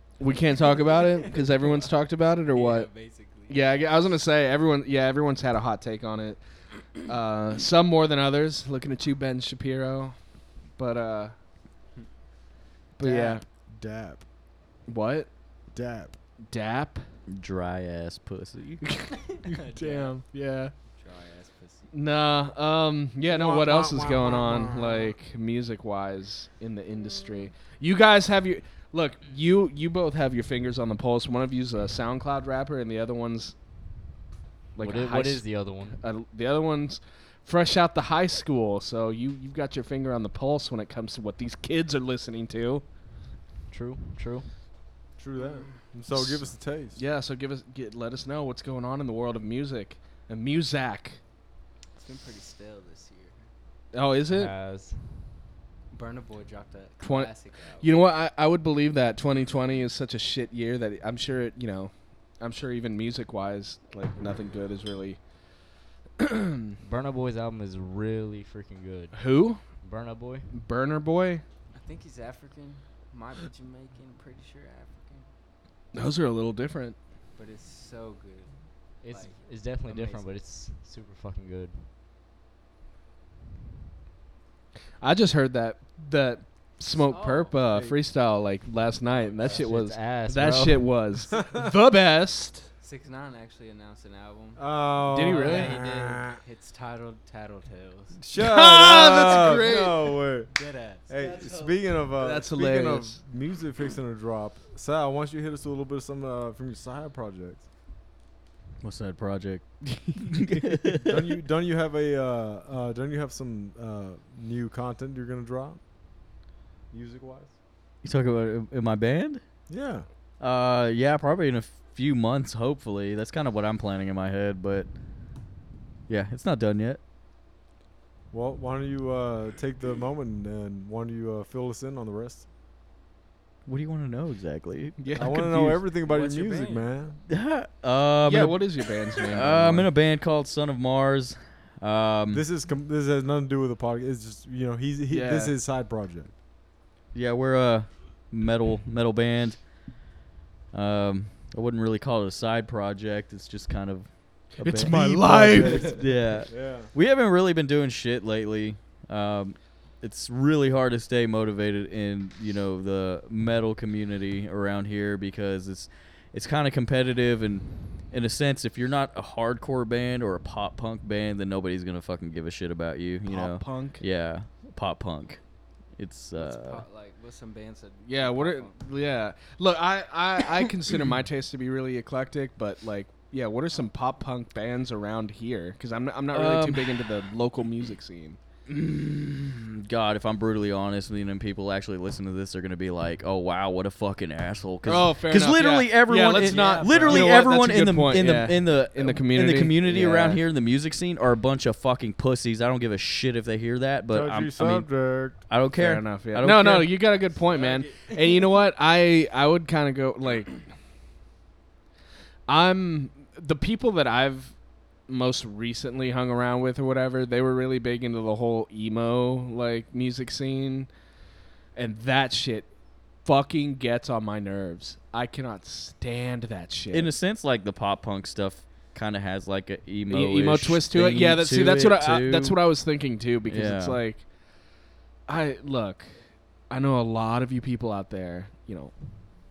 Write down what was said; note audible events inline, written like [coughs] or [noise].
we can't talk about it because everyone's talked about it, or what? Yeah, basically. [laughs] Yeah, I gu- I was gonna say everyone. Yeah, everyone's had a hot take on it. Uh, some more than others. Looking at you, Ben Shapiro. But uh, but yeah, Dap. what Dap. dap? [laughs] Dry ass pussy. Damn, yeah. Dry ass pussy. Nah, um, yeah, no. Wah, What wah, else is wah, going wah, on, wah. like music-wise, in the industry? You guys have your look. You you both have your fingers on the pulse. One of you's a SoundCloud rapper, and the other one's like what, a is, high what s- is the other one? uh, the other one's fresh out the high school, so you you've got your finger on the pulse when it comes to what these kids are listening to. True, true. True that. Mm, So give us a taste. Yeah, so give us get, let us know what's going on in the world of music and music. It's been pretty stale this year. Oh, is Uh, it? Has- Burna Boy dropped a Twen- classic album. you know what? I, I would believe that 2020 is such a shit year that I'm sure it, you know, I'm sure even music wise, like nothing good is really. Burna Boy's album is really freaking good. Who? Burna Boy. Burner Boy? I think he's African. Might be Jamaican. Pretty sure African. Those are a little different. But it's so good. It's Like, it's definitely different, amazing. but it's super fucking good. I just heard that that Smoke Oh, Perp uh, hey. freestyle like last night, and that shit Shit's was [laughs] ass. that bro. shit was the best. Say Six Nine actually announced an album. Oh, Did [laughs] he really? Yeah, he did. It's titled Tattletales. [laughs] Shut Ah, that's up. great. No way. Dead ass. Hey, That's speaking of uh, That's speaking hilarious. of music fixing to drop, Sal, why don't you hit us with a little bit of some uh, from your side projects? What's that [laughs] project? don't you don't you have a uh, uh, don't you have some uh, new content you're gonna drop, music wise? You talk about uh, in my band? Yeah. Uh, yeah, probably in a few months. Hopefully, that's kind of what I'm planning in my head. But yeah, it's not done yet. Well, why don't you uh, take the moment and why don't you uh, fill us in on the rest? What do you want to know exactly? [laughs] [laughs] Yeah, I I'm want to know confused. everything about What's your your music, band? man. um, yeah, in a- what is your band's name? uh, by [laughs] the I'm way? in a band called Son of Mars. Um, This is com- this has nothing to do with the podcast. It's just you know he's he, this is Yeah. his side project. yeah, we're a metal metal band. Um, I wouldn't really call it a side project. It's just kind of. a It's band- my the life. [laughs] project. yeah. Yeah. We haven't really been doing shit lately. Um, it's really hard to stay motivated in you know the metal community around here because it's it's kind of competitive and in a sense if you're not a hardcore band or a pop punk band then nobody's gonna fucking give a shit about you you Pop know punk. yeah pop punk it's It's uh pop, like what's some bands that? Yeah, what are yeah. Look, I I, [coughs] I consider my taste to be really eclectic, but like yeah, what are some pop punk bands around here? Because I'm I'm not really too Um, big into the local music scene. mm, God, if I'm brutally honest, you know, people actually listen to this, they're gonna be like, "Oh wow, what a fucking asshole!" Oh, fair Because enough, literally yeah. everyone, Yeah, let's in- not- literally You know what, that's everyone a in good the point, in the yeah. in the In the in community, the community around yeah. here in the music scene are a bunch of fucking pussies. I don't give a shit if they hear that, but I'm, I mean, subject. I don't care. Fair enough. I Yeah. don't No, no, care. you got a good point, man. and you know what? I I would kind of go like I'm the people that I've most recently hung around with or whatever, they were really big into the whole emo like music scene and that shit fucking gets on my nerves. I cannot stand that shit. in a sense, like the pop punk stuff kind of has like a emo E- emo twist to it. Yeah, that's see, that's what I, I [laughs] that's what I was thinking too because it's Yeah. like, I look, I know a lot of you people out there. You know,